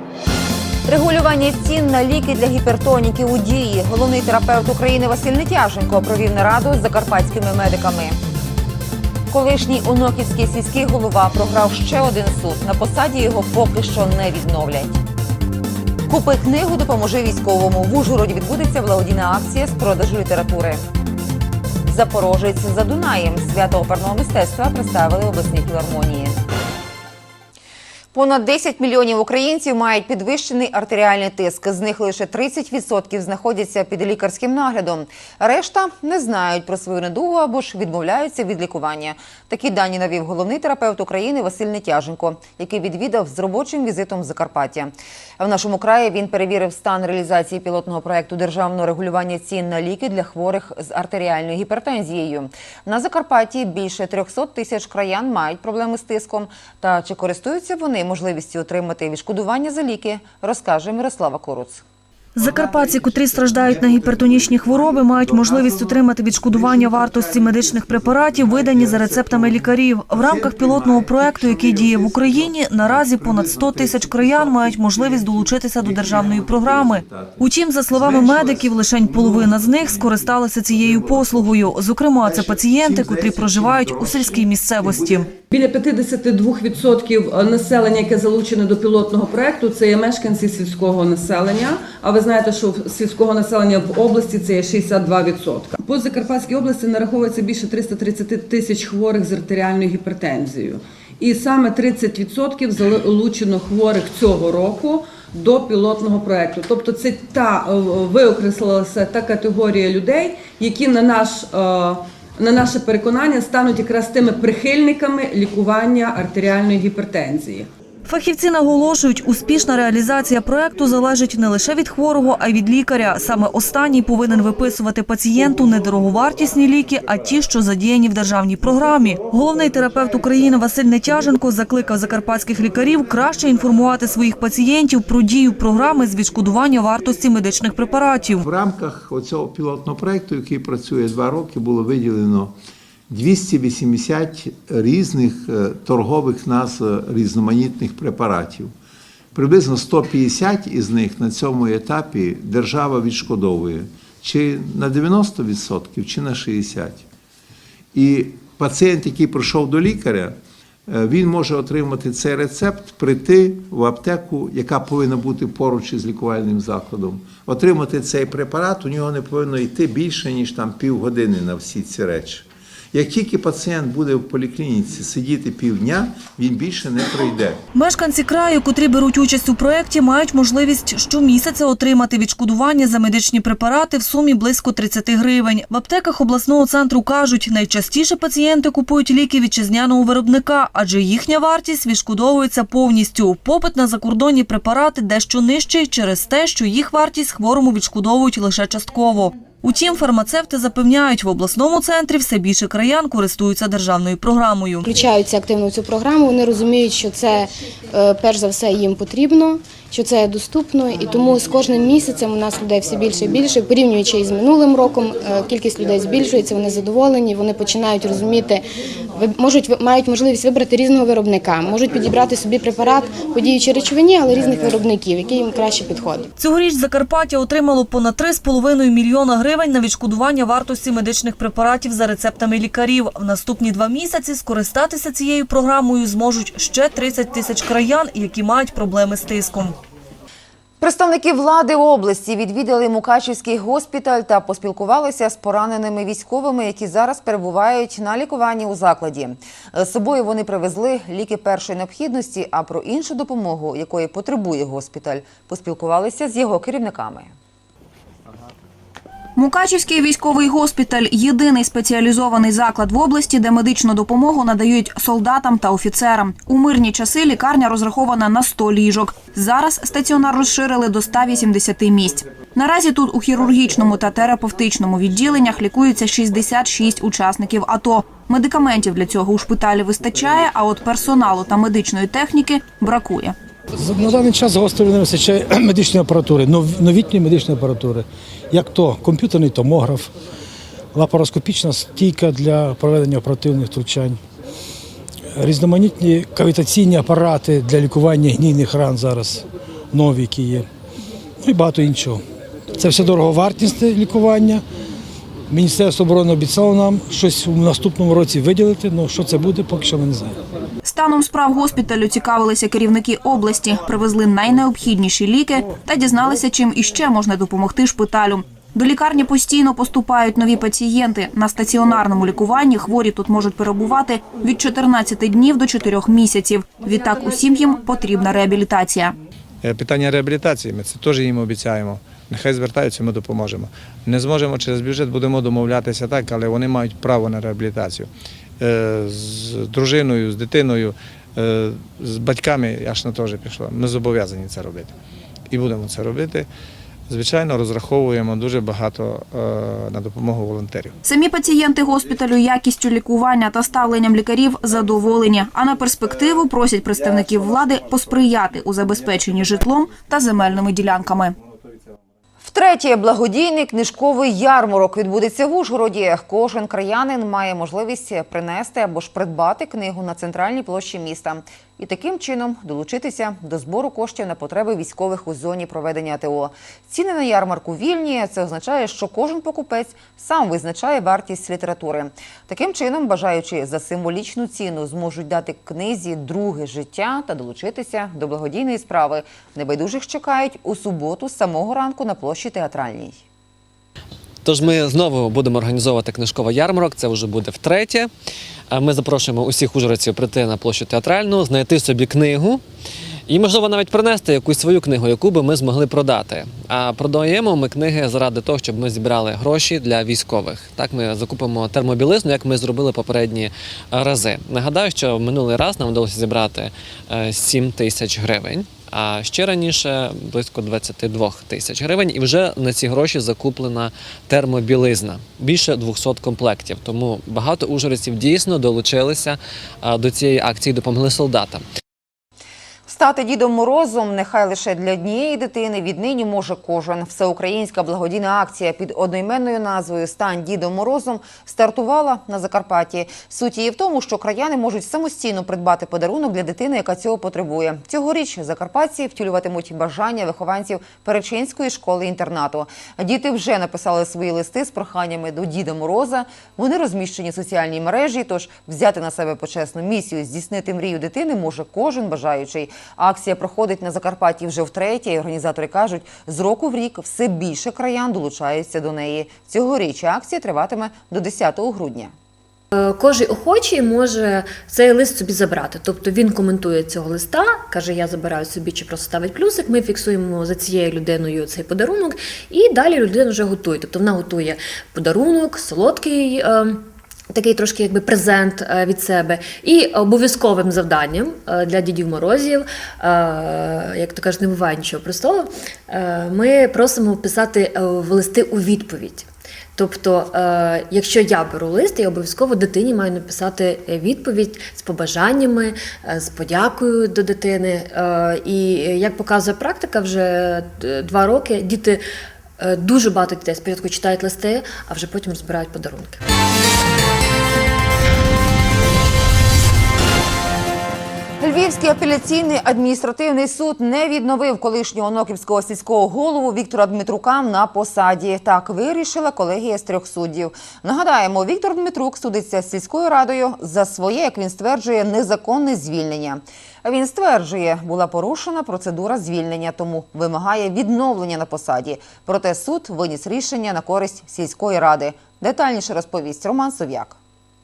Регулювання цін на ліки для гіпертоніків у дії. Головний терапевт України Василь Нетяженко провів нараду з закарпатськими медиками. Колишній оноківський сільський голова програв ще один суд. На посаді його поки що не відновлять. Купи книгу, допоможи військовому. В Ужгороді відбудеться благодійна акція з продажу літератури. Запорожець за Дунаєм. Свято оперного мистецтва представили в обласній філармонії. Понад 10 мільйонів українців мають підвищений артеріальний тиск. З них лише 30% знаходяться під лікарським наглядом. Решта не знають про свою недугу або ж відмовляються від лікування. Такі дані навів головний терапевт України Василь Нетяженко, який відвідав з робочим візитом Закарпаття. В нашому краї він перевірив стан реалізації пілотного проекту державного регулювання цін на ліки для хворих з артеріальною гіпертензією. На Закарпатті більше 300 тисяч краян мають проблеми з тиском. Та чи користуються вони можливістю отримати відшкодування за ліки, розкаже Мирослава Коруц. Закарпатці, котрі страждають на гіпертонічні хвороби, мають можливість отримати відшкодування вартості медичних препаратів, видані за рецептами лікарів. В рамках пілотного проекту, який діє в Україні, наразі понад 100 тисяч краян мають можливість долучитися до державної програми. Утім, за словами медиків, лише половина з них скористалися цією послугою. Зокрема, це пацієнти, котрі проживають у сільській місцевості. Біля 52% населення, яке залучене до пілотного проекту, це є мешканці сільського населення. А ви знаєте, що сільського населення в області це є 62%. По Закарпатській області нараховується більше 330 тисяч хворих з артеріальною гіпертензією. І саме 30% залучено хворих цього року до пілотного проекту. Тобто, це та е, виокреслилася та категорія людей, які на наш е, на наше переконання стануть якраз тими прихильниками лікування артеріальної гіпертензії. Фахівці наголошують, успішна реалізація проекту залежить не лише від хворого, а й від лікаря. Саме останній повинен виписувати пацієнту не дороговартісні ліки, а ті, що задіяні в державній програмі. Головний терапевт України Василь Нетяженко закликав закарпатських лікарів краще інформувати своїх пацієнтів про дію програми з відшкодування вартості медичних препаратів. В рамках цього пілотного проєкту, який працює два роки, було виділено 280 різних е, торгових назв різноманітних препаратів. Приблизно 150 із них на цьому етапі держава відшкодовує чи на 90%, чи на 60%. І пацієнт, який прийшов до лікаря, е, він може отримати цей рецепт, прийти в аптеку, яка повинна бути поруч із лікувальним закладом, отримати цей препарат, у нього не повинно йти більше, ніж там півгодини на всі ці речі. Як тільки пацієнт буде в поліклініці сидіти півдня, він більше не пройде. Мешканці краю, котрі беруть участь у проєкті, мають можливість щомісяця отримати відшкодування за медичні препарати в сумі близько 30 гривень. В аптеках обласного центру кажуть, найчастіше пацієнти купують ліки вітчизняного виробника, адже їхня вартість відшкодовується повністю. Попит на закордонні препарати дещо нижчий через те, що їх вартість хворому відшкодовують лише частково. Утім, фармацевти запевняють, в обласному центрі все більше краян користуються державною програмою. включаються активно в цю програму. Вони розуміють, що це е, перш за все їм потрібно, що це доступно, і тому з кожним місяцем у нас людей все більше і більше. Порівнюючи із минулим роком, е, кількість людей збільшується. Вони задоволені. Вони починають розуміти, можуть мають можливість вибрати різного виробника, можуть підібрати собі препарат по діючій речовині, але різних виробників, який їм краще підходить. Цьогоріч Закарпаття отримало понад 3,5 мільйона гривень на відшкодування вартості медичних препаратів за рецептами лікарів. В наступні два місяці скористатися цією програмою зможуть ще 30 тисяч краян, які мають проблеми з тиском. Представники влади області відвідали Мукачівський госпіталь та поспілкувалися з пораненими військовими, які зараз перебувають на лікуванні у закладі. З собою вони привезли ліки першої необхідності, а про іншу допомогу, якої потребує госпіталь, поспілкувалися з його керівниками. Мукачівський військовий госпіталь єдиний спеціалізований заклад в області, де медичну допомогу надають солдатам та офіцерам. У мирні часи лікарня розрахована на 100 ліжок. Зараз стаціонар розширили до 180 місць. Наразі тут у хірургічному та терапевтичному відділеннях лікуються 66 учасників АТО. Медикаментів для цього у шпиталі вистачає, а от персоналу та медичної техніки бракує. На даний час гостро не вистачає медичної апаратури, нов- новітньої медичної апаратури, як то комп'ютерний томограф, лапароскопічна стійка для проведення оперативних втручань, різноманітні кавітаційні апарати для лікування гнійних ран зараз нові, які є, ну і багато іншого. Це все дороговартісне лікування. Міністерство оборони обіцяло нам щось у наступному році виділити, але що це буде, поки що ми не знаємо. Станом справ госпіталю цікавилися керівники області, привезли найнеобхідніші ліки та дізналися, чим іще можна допомогти шпиталю. До лікарні постійно поступають нові пацієнти. На стаціонарному лікуванні хворі тут можуть перебувати від 14 днів до 4 місяців. Відтак усім їм потрібна реабілітація. Е, Питання реабілітації ми це теж їм обіцяємо. Нехай звертаються, ми допоможемо. Не зможемо через бюджет, будемо домовлятися так, але вони мають право на реабілітацію. Е, З дружиною, з дитиною, е, з батьками я ж на теж пішла. Ми зобов'язані це робити. І будемо це робити. Звичайно, розраховуємо дуже багато е, на допомогу волонтерів. Самі пацієнти госпіталю якістю лікування та ставленням лікарів задоволені. А на перспективу просять представників влади посприяти у забезпеченні житлом та земельними ділянками. Втретє, благодійний книжковий ярмарок відбудеться в Ужгороді. Кожен краянин має можливість принести або ж придбати книгу на центральній площі міста і таким чином долучитися до збору коштів на потреби військових у зоні проведення АТО. Ціни на ярмарку вільні. Це означає, що кожен покупець сам визначає вартість літератури. Таким чином, бажаючи за символічну ціну, зможуть дати книзі друге життя та долучитися до благодійної справи. Небайдужих чекають у суботу з самого ранку на площі театральній. Тож ми знову будемо організовувати книжковий ярмарок. Це вже буде втретє. Е, Ми запрошуємо усіх ужгородців прийти на площу театральну, знайти собі книгу і, можливо, навіть принести якусь свою книгу, яку би ми змогли продати. А продаємо ми книги заради того, щоб ми зібрали гроші для військових. Так ми закупимо термобілизну, як ми зробили попередні е, рази. Нагадаю, що минулий раз нам вдалося зібрати е, 7 тисяч гривень. А ще раніше близько 22 тисяч гривень, і вже на ці гроші закуплена термобілизна більше 200 комплектів. Тому багато ужгородців дійсно долучилися до цієї акції, допомогли солдатам. Стати Дідом Морозом нехай лише для однієї дитини віднині може кожен. Всеукраїнська благодійна акція під одноіменною назвою Стань Дідом Морозом стартувала на Закарпатті. Суть її в тому, що краяни можуть самостійно придбати подарунок для дитини, яка цього потребує. Цьогоріч закарпатці втілюватимуть бажання вихованців Перечинської школи інтернату. Діти вже написали свої листи з проханнями до Діда Мороза. Вони розміщені в соціальній мережі. Тож взяти на себе почесну місію здійснити мрію дитини може кожен бажаючий. Акція проходить на Закарпатті вже втретє. і Організатори кажуть, з року в рік все більше краян долучаються до неї. Цьогоріч акція триватиме до 10 грудня. Е, Кожен охочий може цей лист собі забрати. Тобто він коментує цього листа, каже, я забираю собі чи просто ставить плюсик. Ми фіксуємо за цією людиною цей подарунок, і далі людина вже готує. Тобто вона готує подарунок, солодкий. Такий трошки якби презент е, від себе, і обов'язковим завданням е, для дідів морозів, е, як то кажуть, не буває нічого простого. Ми просимо писати в листи у відповідь. Тобто, якщо я беру лист, я обов'язково дитині маю написати відповідь з побажаннями, з подякою до дитини. І як показує практика, вже два роки діти. Дуже багато дітей спочатку читають листи, а вже потім розбирають подарунки. Львівський апеляційний адміністративний суд не відновив колишнього Оноківського сільського голову Віктора Дмитрука на посаді. Так вирішила колегія з трьох суддів. Нагадаємо, Віктор Дмитрук судиться з сільською радою за своє, як він стверджує, незаконне звільнення. Він стверджує, була порушена процедура звільнення, тому вимагає відновлення на посаді. Проте суд виніс рішення на користь сільської ради. Детальніше розповість Роман Сов'як.